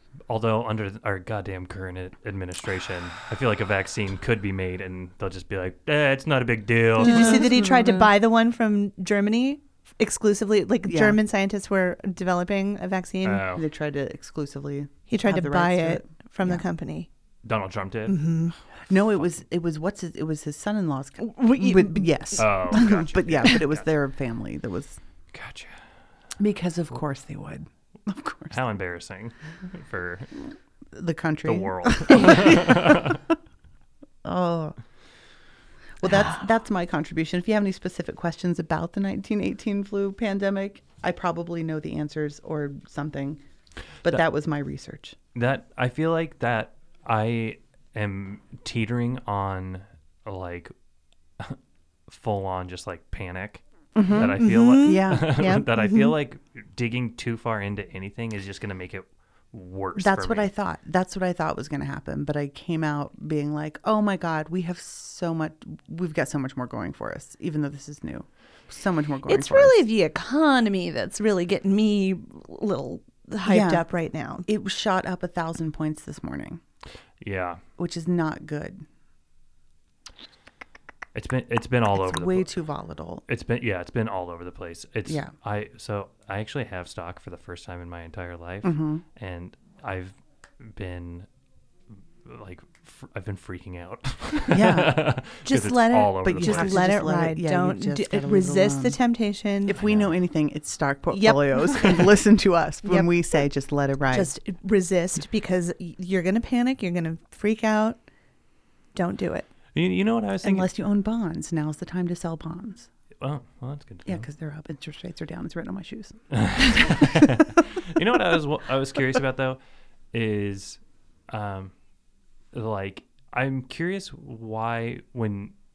Although under th- our goddamn current ad- administration, I feel like a vaccine could be made, and they'll just be like, eh, "It's not a big deal." Did you see that he tried to buy the one from Germany exclusively? Like Yeah. German scientists were developing a vaccine. Oh. They tried to exclusively. he tried have to the buy rights it, from the company. Donald Trump did. Mm-hmm. No, it was it was what's his, it was his son-in-law's. Co- We- with, yes. Oh, gotcha. but yeah, but it was their family that was gotcha. because of course they would. Of course. How embarrassing for The country. the world. Oh. Well, that's that's my contribution. If you have any specific questions about the 1918 flu pandemic, I probably know the answers or something. But that, was my research. that I feel like that I am teetering on like full on just like panic that I feel like Mm-hmm. Yeah. Mm-hmm. Yeah. that I feel like digging too far into anything is just gonna make it worse. That's for what me. I thought. That's what I thought was going to happen, but I came out being like, "Oh my god, we have so much we've got so much more going for us even though this is new. So much more going It's for us." really the economy that's really getting me a little hyped Yeah. up right now. it shot up a thousand points this morning, Yeah. which is not good. It's been it's been all over It's the way pla- too volatile. It's been yeah, it's been all over the place. It's Yeah. I so I actually have stock for the first time in my entire life, Mm-hmm. and I've been like fr- I've been freaking out. Yeah. 'Cause Just it's let it- all over but the you place. just have to let just it let it- ride. yeah, you Don't just d- gotta leave it resist the alone. temptation. If we know anything, it's stock Yep. portfolios. and listen to us Yep. when we say just let it ride. just resist because y- you're going to panic, you're going to freak out. Don't do it. you, you know what I was thinking? Unless you own bonds, now's the time to sell bonds. oh, well, that's good. To Yeah, know. because they're up. Interest rates are down. It's written on my shoes. you know what I was I was curious about though is um like I'm curious why when